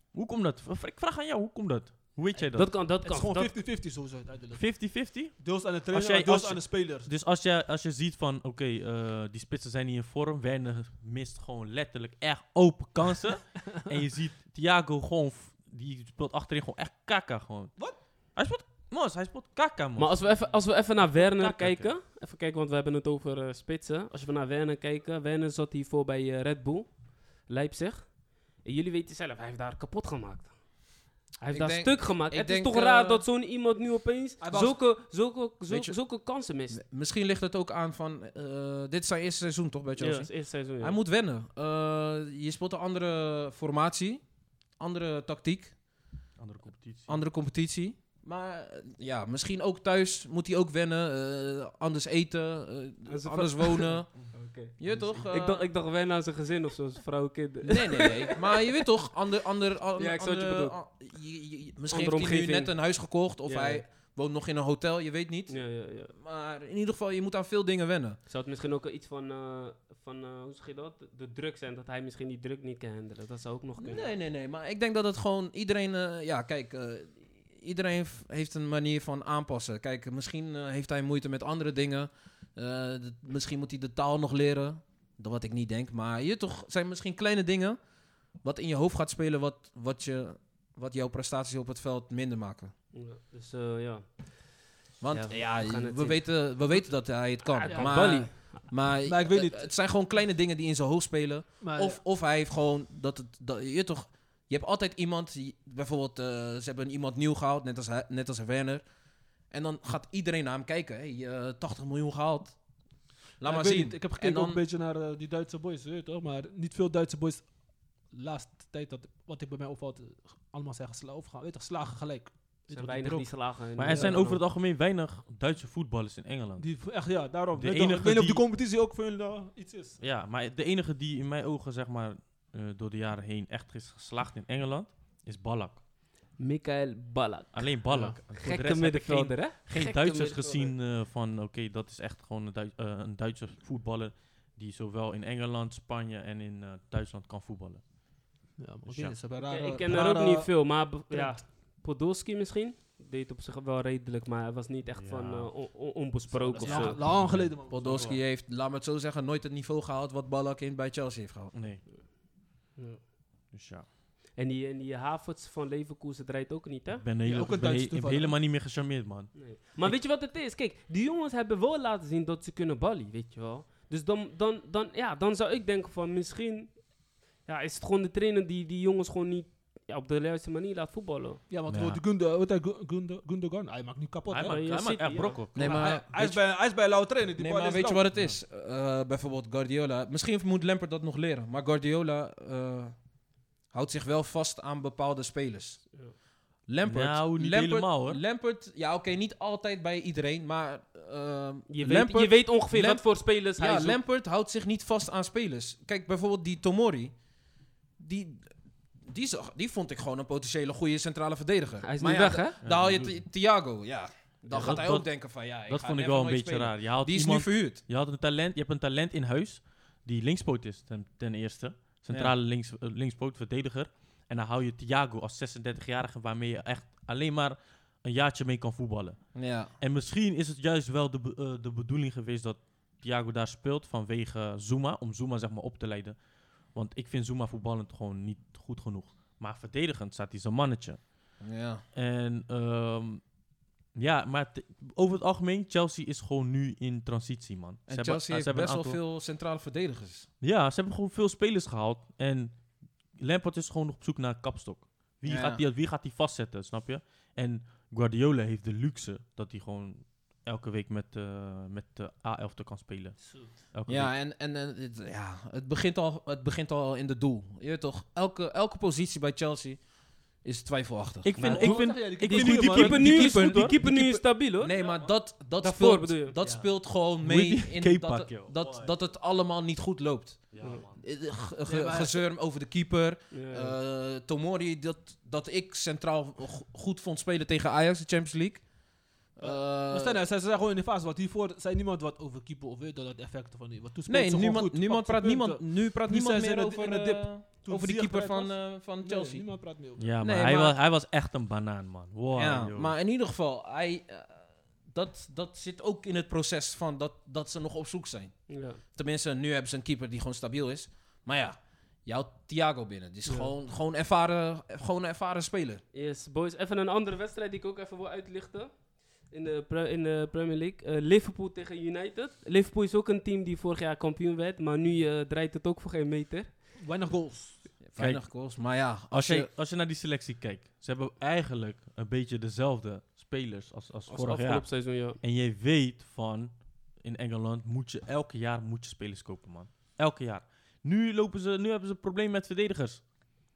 Hoe komt dat? V- Ik vraag aan jou, hoe komt dat? Hoe weet jij dat dat? kan, dat Het is kan. gewoon Dat, 50-50 sowieso uiteindelijk. 50-50? Deels aan de trainer, jij- maar deels als- aan de spelers. Dus als je, als je ziet van, oké, eh, die spitsen zijn niet in vorm. Werner mist gewoon letterlijk echt open kansen. en je ziet Thiago gewoon, f- die speelt achterin gewoon echt kaka gewoon. Wat? Hij speelt, mos, hij speelt kaka, man. maar als we, even, als we even naar Werner Kaka, kijken, even kijken, want we hebben het over eh, spitsen. Als we naar Werner kijken, Werner zat hiervoor bij eh, Red Bull, Leipzig. En jullie weten zelf, hij heeft daar kapot gemaakt. Hij heeft Ik daar denk- stuk gemaakt. ik Het denk, is toch eh, raar dat zo'n iemand nu opeens Hij was- zulke, zulke, zulke, je- zulke kansen mist. Misschien ligt het ook aan van... eh, dit is zijn eerste seizoen, toch, bij Ja, Chelsea? dat is eerste seizoen. ja. Hij moet wennen. Eh, je speelt een andere formatie, andere tactiek, Andere competitie. andere competitie. Maar eh, ja, misschien ook thuis moet hij ook wennen. eh, anders eten, eh, Dat is een anders wonen. Oké. Je weet toch? eh, ik, dacht, ik dacht wij naar zijn gezin of zo, zijn vrouw, kinderen. Nee, nee, nee. Maar je weet toch, ander, ander, an- Ja, ik snap wat je andere- bedoelt. an- je- je- je- misschien Andere heeft hij nu omgeving. net een huis gekocht of Ja. hij woont nog in een hotel, je weet niet. Ja, ja, ja. Maar in ieder geval, je moet aan veel dingen wennen. Zou het misschien ook iets van, eh, van eh, hoe zeg je dat? De druk zijn, dat hij misschien die druk niet kan handelen. Dat zou ook nog kunnen. Nee, nee, nee. Maar ik denk dat het gewoon iedereen. eh, ja, kijk. eh, iedereen f- heeft een manier van aanpassen. Kijk, misschien eh, heeft hij moeite met andere dingen. Eh, d- misschien moet hij de taal nog leren. Dat wat ik niet denk. Maar je toch zijn misschien kleine dingen. Wat in je hoofd gaat spelen. Wat, wat, je, wat jouw prestaties op het veld minder maken. Ja, dus eh, ja. Want Ja, we ja, gaan het we, zien. weten, we weten dat hij het kan. Hij kan maar, Bali. maar, Maar ik weet eh, niet. het zijn gewoon kleine dingen die in zijn hoofd spelen. Maar, Of, of hij heeft gewoon dat het. Dat, je, weet toch, je hebt altijd iemand, die- bijvoorbeeld, eh, ze hebben iemand nieuw gehaald, net als, hij- net als Werner. En dan gaat iedereen naar hem kijken. Hey, eh, 80 miljoen gehaald. Laat Ja, maar ik weet zien. niet, ik heb gekeken dan- ook een beetje naar eh, die Duitse boys, weet je toch? Maar niet veel Duitse boys, laatste tijd, dat, wat ik bij mij opvalt, eh, allemaal zeggen sla of gaan, weet je toch, slagen gelijk. Er Weet je zijn toch, weinig die die slagen. Maar er zijn Ja. over het algemeen weinig Duitse voetballers in Engeland. druk. Die, echt, ja, daarom. De weet je toch, enige ik weet niet of die- die competitie ook voor jullie eh, iets is. Ja, maar de enige die in mijn ogen, zeg maar, eh, door de jaren heen echt is geslaagd in Engeland, is Ballack. Mikael Ballack. Alleen Ballack. Voor de rest heb Gekke ik middenvelder, hè? Geen, geen Gekke Duitsers middenvelder. gezien eh, van, oké, dat is echt gewoon een, Duits- eh, een Duitse voetballer die zowel in Engeland, Spanje en in eh, Duitsland kan voetballen. Ja, maar Dus oké, ja. ze hebben Ja, rare- ik ken er ook rare- niet veel, maar be- ja, trend. Podolski misschien deed op zich wel redelijk, maar hij was niet echt Ja. van eh, on- on- Dat onbesproken is of lang, zo. lang geleden, man. Podolski heeft, laat me het zo zeggen, nooit het niveau gehaald wat Ballack in bij Chelsea heeft gehaald. Nee, Ja. dus ja. En die, en die Havertz van Leverkusen draait ook niet, hè? Ik ben, hele- Ja, ook een ik ben Duits he- ik ben toeval, hè? helemaal niet meer gecharmeerd, man. Nee. Maar weet je wat het is? Kijk, die jongens hebben wel laten zien dat ze kunnen ballen, weet je wel. Dus dan, dan, dan, ja, dan zou ik denken van misschien ja, is het gewoon de trainer die die jongens gewoon niet ja, op de juiste manier laat voetballen. Ja, want Ja. wordt Gunde, wat hij Gu- Gunde, Gundogan, hij maakt nu kapot. Hij hè? maakt je hij maakt City, echt ja. brok op. Nee, maar, hij, hij weet is bij, hij is bij Lau trainen. Die Nee, bal maar is weet je lauw. wat het is? Eh, bijvoorbeeld Guardiola. Misschien moet Lampard dat nog leren. Maar Guardiola eh, houdt zich wel vast aan bepaalde spelers. Ja. Lampard. Nou, niet Lampard, helemaal, hoor. Lampard, ja, oké, niet altijd bij iedereen. Maar eh, Je weet, Lampard, je weet ongeveer Lam- wat voor spelers hij ja, zoekt. Lampard houdt zich niet vast aan spelers. Kijk, bijvoorbeeld die Tomori. Die, die, zag, die vond ik gewoon een potentiële goede centrale verdediger. Hij is maar niet ja, weg, hè? Ja, Dan haal je dat bedoel Thi- Thiago, ja. Dan Ja, gaat dat- hij ook dat- denken van, ja, ik dat ga vond ik never wel een nooit beetje spelen. raar. Je haalt Die is iemand, nu verhuurd. Je had een talent, je hebt een talent in huis die linkspoot is ten, ten eerste. Centrale links, eh, linkspoot, verdediger. En dan hou je Thiago als 36-jarige waarmee je echt alleen maar een jaartje mee kan voetballen. Ja. En misschien is het juist wel de, be- eh, de bedoeling geweest dat Thiago daar speelt vanwege Zuma. Om Zuma zeg maar op te leiden. Want ik vind Zuma voetballend gewoon niet goed genoeg. Maar verdedigend staat hij zijn mannetje. ja. En ehm, ja, maar t- over het algemeen, Chelsea is gewoon nu in transitie, man. Ze En hebben- Chelsea eh, ze heeft hebben best een wel aantal- veel centrale verdedigers. Ja, ze hebben gewoon veel spelers gehaald. En Lampard is gewoon op zoek naar een kapstok. Wie, Ja. gaat die, wie gaat die vastzetten, snap je? En Guardiola heeft de luxe dat hij gewoon elke week met, eh, met de A11 kan spelen. Elke Ja, week. en, en, en het, ja, het, begint al, het begint al in de doel. Je weet toch, elke, elke positie bij Chelsea is twijfelachtig. Ik vind, Maar ik Doe- vind, zeg jij, die ik Die, vind die, die keeper nu is keeper- goed, hoor. die Die keeper nu keeper- is stabiel, hoor. nee, maar dat, dat, Daarvoor speelt, bedoel je? dat Ja. speelt gewoon Moet je mee die in K-pak, dat, joh. dat, dat het allemaal niet goed loopt. Eh, eh, ge- ge- Ja, maar- Gezeur over de keeper. Ja. eh, Tomori, dat, dat ik centraal go- goed vond spelen tegen Ajax, de Champions League. Eh, Maar stel nou, ze ze zijn gewoon in de fase, want hiervoor zei niemand wat over keeper of weet je dat de effecten van die. Want toen speelden nee, ze gewoon niemand, goed, niemand praat, pakten niemand, punten. nu praat Nu niemand zijn ze meer in de- over, in de dip. eh, Toen over de Ziyech keeper eruit van, was, eh, van nee, Chelsea. niemand praat meer over. ja, maar, Nee, hij, maar- was, hij was echt een banaan, man. Wow, ja, joh. maar in ieder geval, hij, eh, dat, dat zit ook in het proces van dat, dat ze nog op zoek zijn. Ja. Tenminste, nu hebben ze een keeper die gewoon stabiel is. Maar ja, jouw Thiago binnen. Die is Ja. gewoon, gewoon, ervaren, gewoon een ervaren speler. Yes, boys. Even een andere wedstrijd die ik ook even wil uitlichten. In de, pre- in de Premier League. Eh, Liverpool tegen United. Liverpool is ook een team die vorig jaar kampioen werd. Maar nu eh, draait het ook voor geen meter. Weinig goals. Weinig goals, maar ja. Als, Als je, je, als je naar die selectie kijkt, ze hebben eigenlijk een beetje dezelfde spelers als, als, Als vorig afgelopen jaar. seizoen, ja. En je weet van, in Engeland moet je elke jaar moet je spelers kopen, man. Elke jaar. Nu, lopen ze, nu hebben ze een probleem met verdedigers.